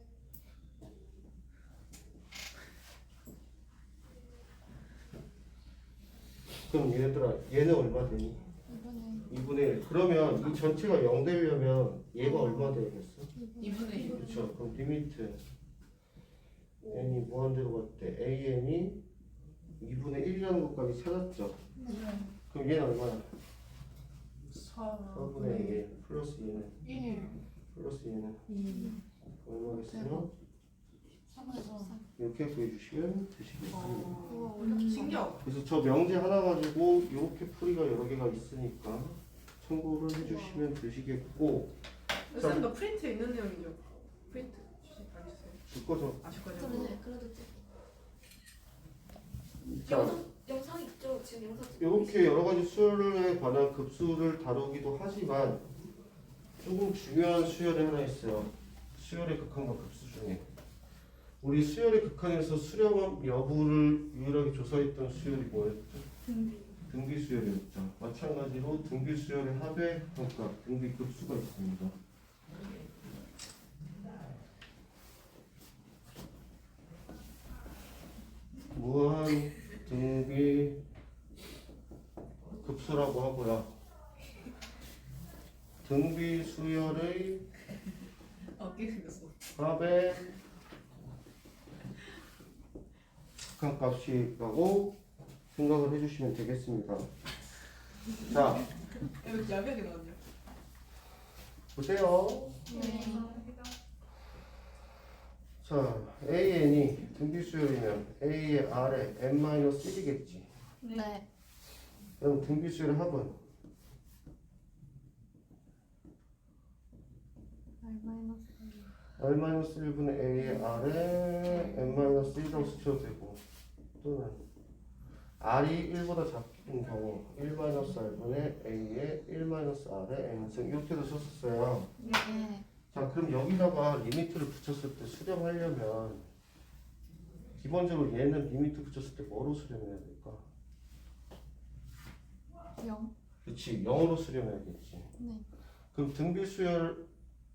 그럼 얘들아 얘는 얼마 되니? 이번에 2분의 1 그러면 이 전체가 0 되려면 얘가 얼마 되겠어? 2분의 1. 그렇죠 그럼 리미트 n이 무한대로 갈 때 an이 2분의 1이라는 것까지 찾았죠 그럼 얘는 얼마야? 4분의 1 플러스 얘는 1. 플러스 얘는 2. 얼마겠어요? 3에서 이렇게 구해주시면 되시겠습니다 어. 우와 어렵다. 신기하다. 그래서 저 명제 하나 가지고 이렇게 풀이가 여러 개가 있으니까 참고를 해주시면 되시겠고 선생님 너 프린트 있는 내용이죠? 프린트 주시 알겠어요. 줄 거죠? 아실 거죠? 그러네. 그래도 좀. 자 영상, 영상 있죠? 지금 영상 찍고 이렇게 여러 가지 수열에 관한 급수를 다루기도 하지만 조금 중요한 수열이 하나 있어요. 수열의 극한과 급수 중에 우리 수열의 극한에서 수렴 여부를 유일하게 조사했던 수열이 뭐였죠? 등비 수열이었죠. 마찬가지로 등비 수열의 합의 그러니까 등비 급수가 있습니다. 무한 등비 급수라고 하고요. 등비 수열의 어깨. 합의 극한값이라고 생각을 해주시면 되겠습니다. 자, 야비하게 나왔냐? 보세요. 네. 자, AN이 등비수열이면 A의 R에 N-1이겠지. 네. 그럼 등비수열의 합은 R 마이너스 R-1분의 A의 R에 N-1이라고 쓰셔도 되고 또는 R이 1보다 작은 경우 1-R분의 A의 1-R의 N승 이렇게도 썼었어요. 네. 자 그럼 여기다가 리미트를 붙였을 때 수렴하려면 기본적으로 얘는 리미트 붙였을 때 뭐로 수렴해야 될까? 0. 그렇지 0으로 수렴해야겠지 네. 그럼 등비수열의